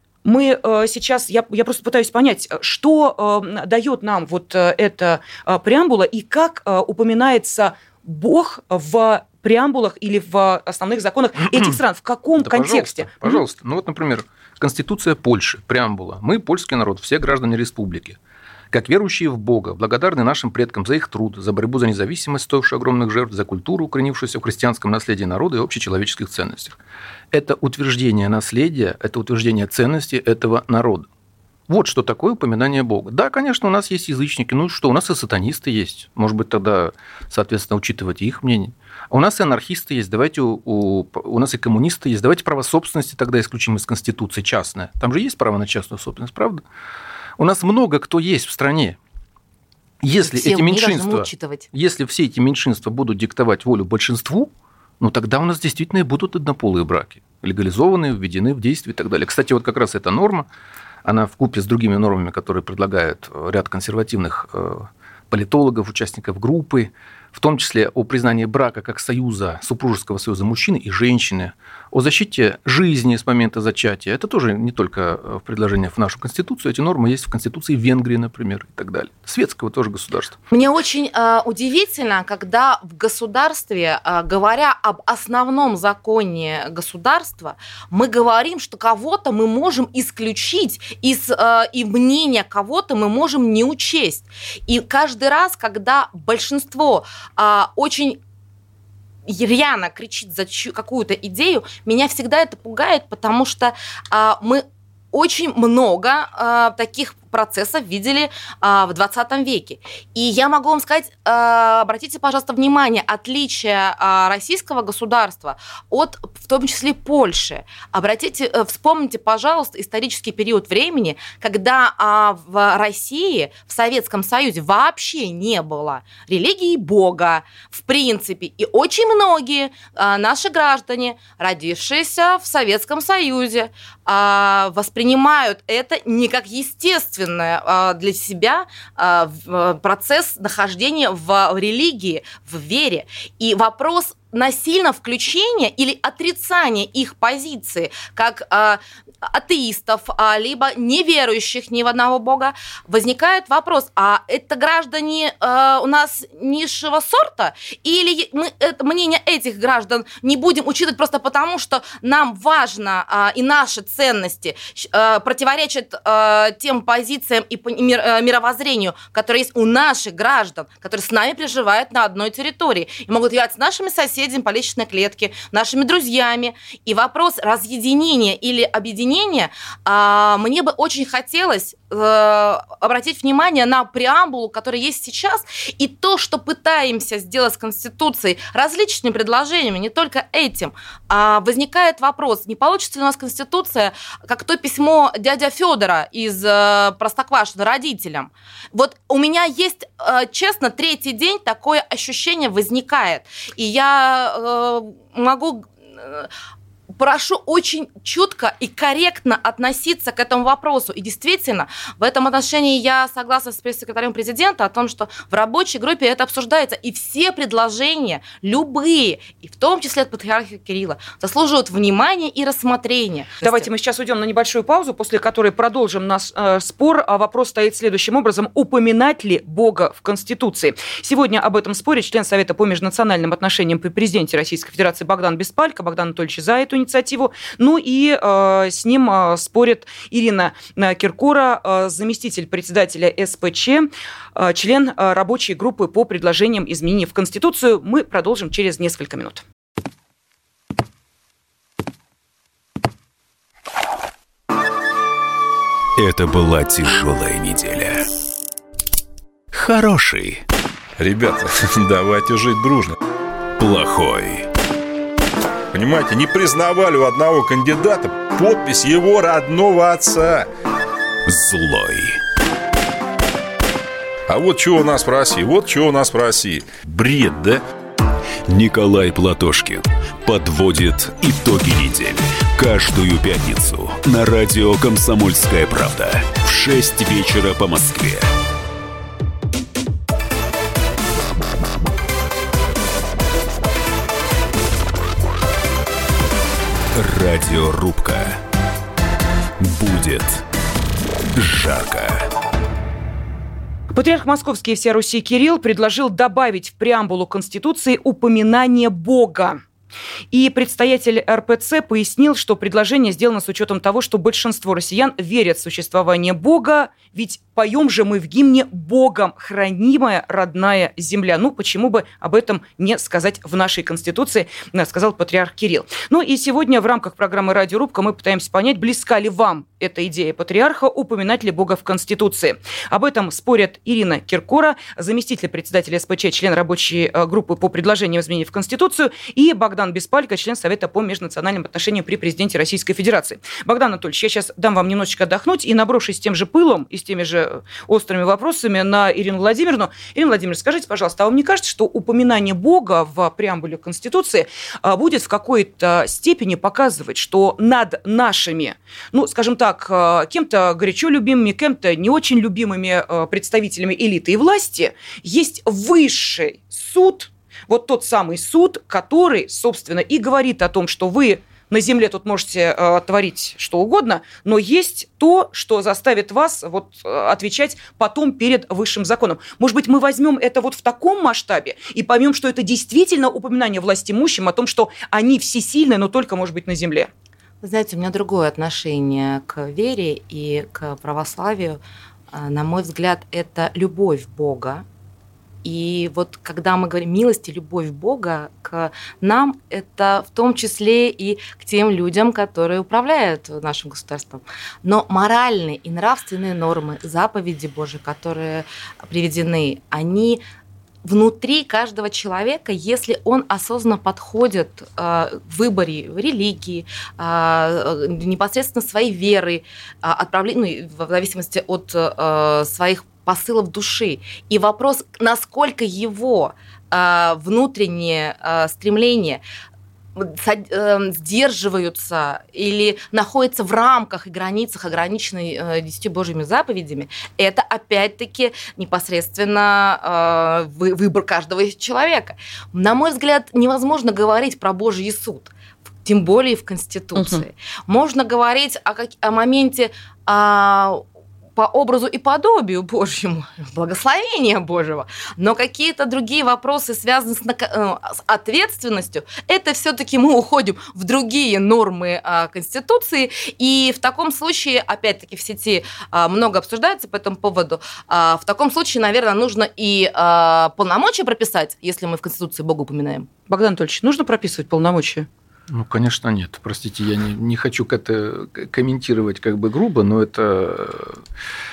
мы э, сейчас, я, я просто пытаюсь понять, что э, дает нам вот э, эта преамбула и как упоминается Бог в преамбулах или в основных законах этих стран? В каком да, контексте? Пожалуйста, пожалуйста. Ну вот, например, Конституция Польши, преамбула. Мы, польский народ, все граждане республики как верующие в Бога, благодарны нашим предкам за их труд, за борьбу за независимость, стоившую огромных жертв, за культуру, укоренившуюся в христианском наследии народа и общечеловеческих ценностях. Это утверждение наследия, это утверждение ценностей этого народа. Вот что такое упоминание Бога. Да, конечно, у нас есть язычники, ну что, у нас и сатанисты есть. Может быть, тогда, соответственно, учитывать их мнение. А у нас и анархисты есть, давайте у, у, у нас и коммунисты есть, давайте право собственности тогда исключим из Конституции частное. Там же есть право на частную собственность, правда? У нас много кто есть в стране. Если все эти меньшинства, если все эти меньшинства будут диктовать волю большинству, ну тогда у нас действительно и будут однополые браки, легализованные, введены в действие и так далее. Кстати, вот как раз эта норма, она в купе с другими нормами, которые предлагают ряд консервативных э, политологов, участников группы, в том числе о признании брака как союза, супружеского союза мужчины и женщины, о защите жизни с момента зачатия. Это тоже не только в предложениях в нашу Конституцию, эти нормы есть в Конституции Венгрии, например, и так далее. Светского тоже государства. Мне очень э, удивительно, когда в государстве, э, говоря об основном законе государства, мы говорим, что кого-то мы можем исключить из, э, и мнение кого-то мы можем не учесть. И каждый раз, когда большинство очень рьяно кричит за какую-то идею, меня всегда это пугает, потому что а, мы очень много а, таких процессов видели а, в 20 веке. И я могу вам сказать, а, обратите, пожалуйста, внимание, отличие а, российского государства от, в том числе, Польши. Обратите, э, вспомните, пожалуйста, исторический период времени, когда а, в России, в Советском Союзе вообще не было религии Бога, в принципе. И очень многие а, наши граждане, родившиеся в Советском Союзе, а, воспринимают это не как естественно, естественное а, для себя а, процесс нахождения в религии, в вере. И вопрос насильно включение или отрицание их позиции, как э, атеистов, а, либо неверующих ни в одного бога, возникает вопрос, а это граждане э, у нас низшего сорта? Или мы это, мнение этих граждан не будем учитывать просто потому, что нам важно э, и наши ценности э, противоречат э, тем позициям и мир, э, мировоззрению, которые есть у наших граждан, которые с нами проживают на одной территории и могут являться нашими соседями по личной клетке, нашими друзьями. И вопрос разъединения или объединения а, мне бы очень хотелось э, обратить внимание на преамбулу, которая есть сейчас, и то, что пытаемся сделать с Конституцией различными предложениями, не только этим. А, возникает вопрос, не получится ли у нас Конституция, как то письмо дядя Федора из э, Простоквашино родителям. Вот у меня есть, э, честно, третий день такое ощущение возникает. И я могу прошу очень четко и корректно относиться к этому вопросу. И действительно, в этом отношении я согласна с пресс-секретарем президента о том, что в рабочей группе это обсуждается. И все предложения, любые, и в том числе от патриарха Кирилла, заслуживают внимания и рассмотрения. Давайте мы сейчас уйдем на небольшую паузу, после которой продолжим наш э, спор. А вопрос стоит следующим образом. Упоминать ли Бога в Конституции? Сегодня об этом споре член Совета по межнациональным отношениям при президенте Российской Федерации Богдан Беспалько. Богдан Анатольевич за эту инициативу. Ну и э, с ним э, спорит Ирина э, Киркора, э, заместитель председателя СПЧ, э, член э, рабочей группы по предложениям изменений в Конституцию. Мы продолжим через несколько минут. Это была тяжелая неделя. Хороший. Ребята, давайте жить дружно. Плохой. Понимаете, не признавали у одного кандидата подпись его родного отца. Злой. А вот что у нас в России, вот что у нас в России. Бред, да? Николай Платошкин подводит итоги недели. Каждую пятницу на радио «Комсомольская правда» в 6 вечера по Москве. Радиорубка. Будет жарко. Патриарх Московский и вся Руси Кирилл предложил добавить в преамбулу Конституции упоминание Бога. И предстоятель РПЦ пояснил, что предложение сделано с учетом того, что большинство россиян верят в существование Бога, ведь поем же мы в гимне «Богом хранимая родная земля». Ну, почему бы об этом не сказать в нашей Конституции, э, сказал патриарх Кирилл. Ну и сегодня в рамках программы «Радиорубка» мы пытаемся понять, близка ли вам эта идея патриарха, упоминать ли Бога в Конституции. Об этом спорят Ирина Киркора, заместитель председателя СПЧ, член рабочей э, группы по предложениям изменений в Конституцию, и Богдан Беспалько, член Совета по межнациональным отношениям при президенте Российской Федерации. Богдан Анатольевич, я сейчас дам вам немножечко отдохнуть и наброшусь тем же пылом и с теми же острыми вопросами на Ирину Владимировну. Ирина Владимировна, скажите, пожалуйста, а вам не кажется, что упоминание Бога в преамбуле Конституции а, будет в какой-то степени показывать, что над нашими, ну, скажем так, а, кем-то горячо любимыми, кем-то не очень любимыми представителями элиты и власти есть высший суд, вот тот самый суд, который, собственно, и говорит о том, что вы на земле тут можете э, творить что угодно, но есть то, что заставит вас вот, э, отвечать потом перед высшим законом. Может быть, мы возьмем это вот в таком масштабе и поймем, что это действительно упоминание власть имущим о том, что они всесильны, но только, может быть, на земле. Вы знаете, у меня другое отношение к вере и к православию. Э, на мой взгляд, это любовь Бога, и вот когда мы говорим милость и любовь Бога к нам, это в том числе и к тем людям, которые управляют нашим государством. Но моральные и нравственные нормы, заповеди Божьи, которые приведены, они внутри каждого человека, если он осознанно подходит э, в выборе религии, э, непосредственно своей веры, э, отправления, ну, в зависимости от э, своих посылов души. И вопрос, насколько его э, внутреннее э, стремление Эм, сдерживаются или находятся в рамках и границах, ограниченной э, десятью Божьими заповедями, это опять-таки непосредственно э, выбор каждого человека. На мой взгляд, невозможно говорить про Божий суд тем более в Конституции. Угу. Можно говорить о, о моменте а, по образу и подобию Божьему, благословения Божьего. Но какие-то другие вопросы, связанные с, э, с ответственностью, это все-таки мы уходим в другие нормы а, Конституции. И в таком случае, опять-таки, в сети а, много обсуждается по этому поводу. А, в таком случае, наверное, нужно и а, полномочия прописать, если мы в Конституции Бога упоминаем. Богдан Анатольевич, нужно прописывать полномочия? Ну, конечно, нет. Простите, я не, не хочу это комментировать как бы грубо, но это